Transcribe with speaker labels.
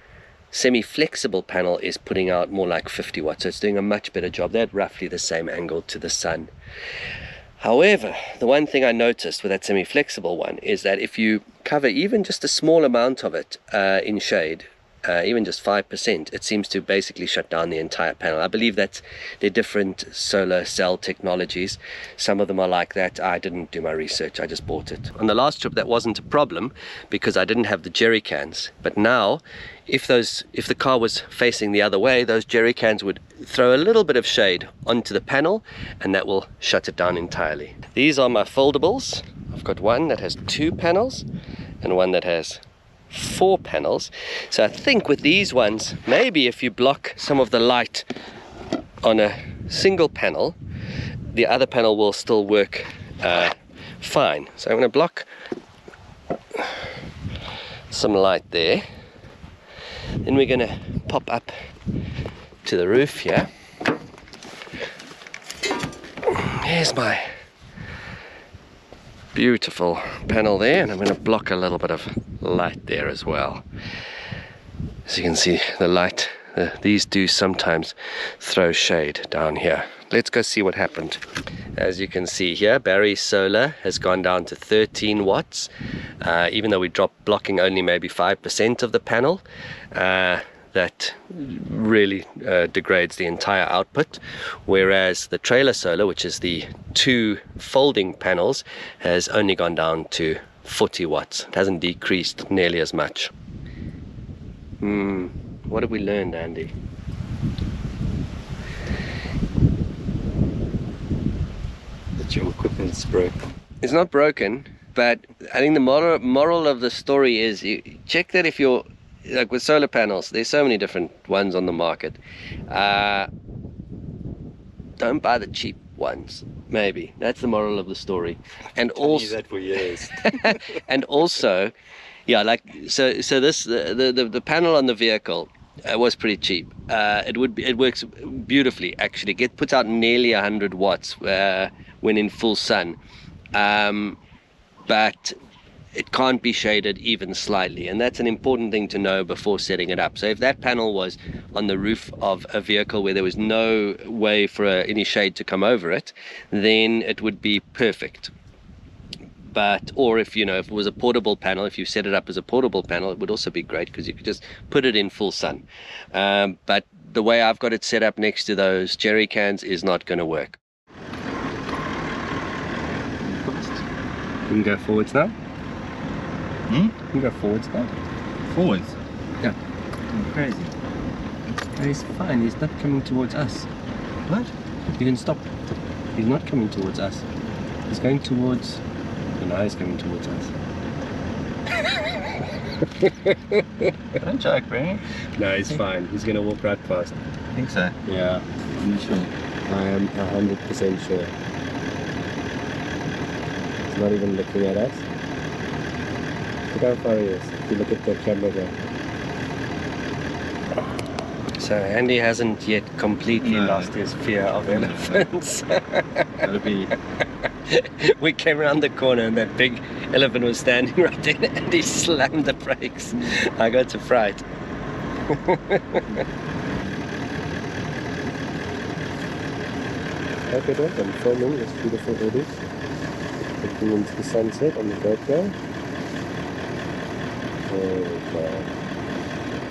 Speaker 1: semi-flexible panel is putting out more like 50 watts. So it's doing a much better job. They're at roughly the same angle to the sun. However, the one thing I noticed with that semi-flexible one is that if you cover even just a small amount of it uh, in shade, uh, even just 5%, it seems to basically shut down the entire panel. I believe that they're different solar cell technologies. Some of them are like that. I didn't do my research, I just bought it. On the last trip, that wasn't a problem because I didn't have the jerry cans. But now, if those if the car was facing the other way, those jerry cans would throw a little bit of shade onto the panel and that will shut it down entirely. These are my foldables. I've got one that has two panels and one that has four panels. So I think with these ones, maybe if you block some of the light on a single panel, the other panel will still work uh, fine. So I'm going to block some light there. Then we're going to pop up to the roof here. Here's my beautiful panel there and I'm going to block a little bit of light there as well. As you can see the light uh, these do sometimes throw shade down here. Let's go see what happened. As you can see here Barry solar has gone down to 13 watts. Uh, even though we dropped blocking only maybe 5% of the panel uh, that really uh, degrades the entire output whereas the trailer solar which is the two folding panels has only gone down to 40 watts. It hasn't decreased nearly as much. Hmm what have we learned Andy?
Speaker 2: That your equipment's broken.
Speaker 1: it's not broken but I think the moral, moral of the story is you check that if you're like with solar panels there's so many different ones on the market. Uh, don't buy the cheap ones maybe. That's the moral of the story. And also
Speaker 2: that for years.
Speaker 1: and also yeah like so so this the the, the panel on the vehicle uh, was pretty cheap. Uh, it would be, it works beautifully actually. Get puts out nearly 100 watts uh, when in full sun. Um, but it can't be shaded even slightly and that's an important thing to know before setting it up so if that panel was on the roof of a vehicle where there was no way for any shade to come over it then it would be perfect but or if you know if it was a portable panel, if you set it up as a portable panel, it would also be great because you could just put it in full sun. Um, but the way I've got it set up next to those jerry cans is not going to work. You can go forwards now.
Speaker 2: Hmm?
Speaker 1: You can go forwards now.
Speaker 2: Forwards?
Speaker 1: Yeah.
Speaker 2: Oh, crazy.
Speaker 1: He's fine. He's not coming towards us.
Speaker 2: What?
Speaker 1: You can stop. He's not coming towards us. He's going towards. And now he's coming towards us.
Speaker 2: Don't joke, bro.
Speaker 1: No, he's fine. He's gonna walk right past.
Speaker 2: I think so.
Speaker 1: Yeah,
Speaker 2: Are you sure?
Speaker 1: I am hundred percent sure. He's not even looking at us. Look how far he is. If you look at the camera there. So Andy hasn't yet completely
Speaker 2: No.
Speaker 1: lost his fear of elephants.
Speaker 2: That'll be.
Speaker 1: we came around the corner and that big elephant was standing right there and he slammed the brakes. I got to fright. Hope it was. I'm filming this beautiful hoodies. Looking into the sunset on the GoPro. Oh god.